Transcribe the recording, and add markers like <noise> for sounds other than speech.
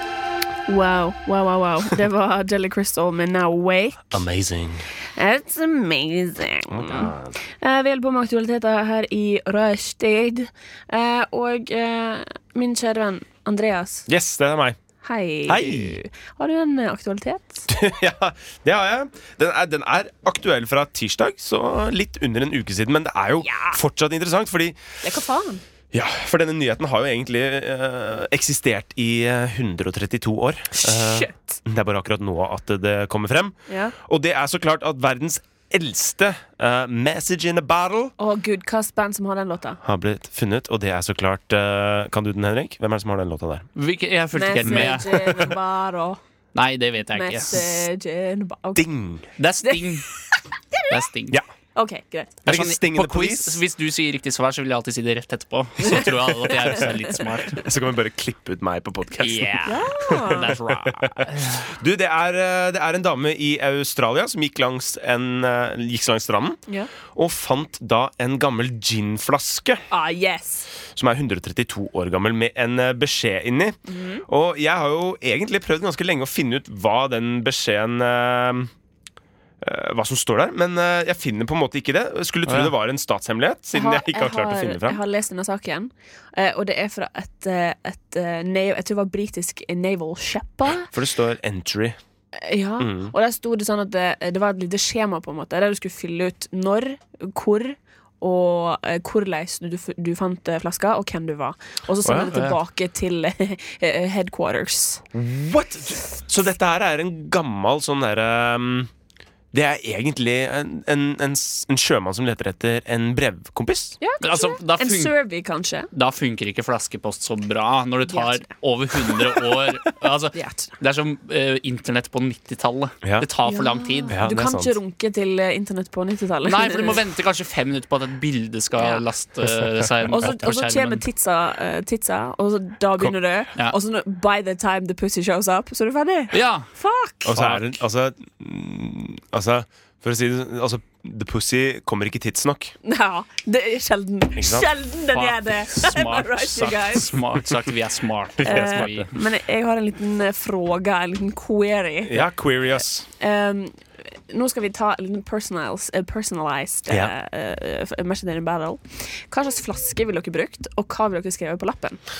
Wow, wow, wow. wow Det var Jelly Crystal med Now Wake. Amazing. It's amazing. Mm. Eh, vi holder på med aktualiteter her i Rushtid. Eh, og eh, min kjære venn Andreas, Yes, det er meg. <laughs> hei. Hei. Har du en eh, <laughs> aktualitet? ja, det har jeg. Den er, den er aktuell fra tirsdag, så litt under en uke siden. Men det er jo Ja. fortsasatt interessant, fordi Ja, hva faen? Ja, for denne nyheten har jo egentlig eh, eksistert i eh, 132 år. Eh, Shit! det er bare akkurat nå at det kommer frem. Ja. Og det er så klart at verdens eldste eh, message in a bottle Å gud, hva slags band som har den låta? har blitt funnet, og det er så klart eh, Kan du den, Henrik? Hvem er det som har den låta der? Hvilke, jeg fulgte ikke helt med. Message in a <laughs> bottle. Nei, det vet jeg ikke. Message in a bottle. Ding! Det er Sting. Det er Sting. Ja. OK, Er greit. Det det er ikke sånn, Sting in på the quiz, Police? hvis du sier riktig svar, så vil jeg alltid si det rett etterpå. Så tror jeg alle at jeg også er litt smart. <laughs> Så kan vi bare klippe ut meg på podkasten. Yeah, Ah, that's right. <laughs> Du, det er, eh, det er en dame i Australia som gikk langs, en, eh, gikk langs stranden ja. og fant da en gammel ginflaske. ah yes! som er 132 år gammel, med en eh, beskjed inni. Og jeg har jo egentlig prøvd ganske lenge å finne ut hva den beskjeden eh, eh, Hva som står der, men eh, jeg finner på en måte ikke det. Jeg Skulle tro Å, ja. det var en statshemmelighet, siden jeg, ikke har klart å finne det Jeg fram. har lest denne saken, eh, og det er fra et, eh, et eh, nav, Jeg tror det var britisk naval shepherd. For det står 'entry'. Ja, Mm. og der sto det sånn at det, det var et lite skjema på en måte Der du skulle fylle ut når, hvor og eh, hvordan du, f- du fant eh, flaska, og hvem du var. Og så Å ja, sendte det tilbake til eh, headquarters. What?! Så dette her er en gammel sånn derre ehm, Det er egentlig en, en, en, s- en sjømann som leter etter en brevkompis. Ja, kanskje Altså, da det. En fun- survey, kanskje. Da funker ikke flaskepost så bra når det tar Det er over 100 <laughs> år. Altså, Det er ikke det er som eh, internett på 90-tallet. Ja. Det tar for lang <laughs> tid. Ja, du det er kan sant. ikke runke til eh, internett på 90-tallet. Nei, for <laughs> du må vente kanskje fem minutter på at et bilde Ja. skal laste eh, seg <laughs> Og så, opp på og så kommer skjermen. tidsa, eh, tidsa, og så da begynner det. Ja. Og så når- by the time the pussy shows up, så er du ferdig. Ja, Fuck! Og så er det Altså, mm, altså For å si det sånn altså, The pussy kommer ikke tidsnok. Ja, det er sjelden. sant? Sjelden den gjør <laughs> det. <laughs> Am I smart right, you sagt. guys? Smart sagt. Vi er smart. Vi <laughs> er Eh, smarte. men jeg- jeg har en liten eh, fråga, en liten query. Ja, query us. Um, nå skal vi ta en liten personals, eh, personalized eh, Ja. eh, f- Machine Gun Battle. Hva slags flaske ville dere brukt, og hva ville dere skrevet på lappen?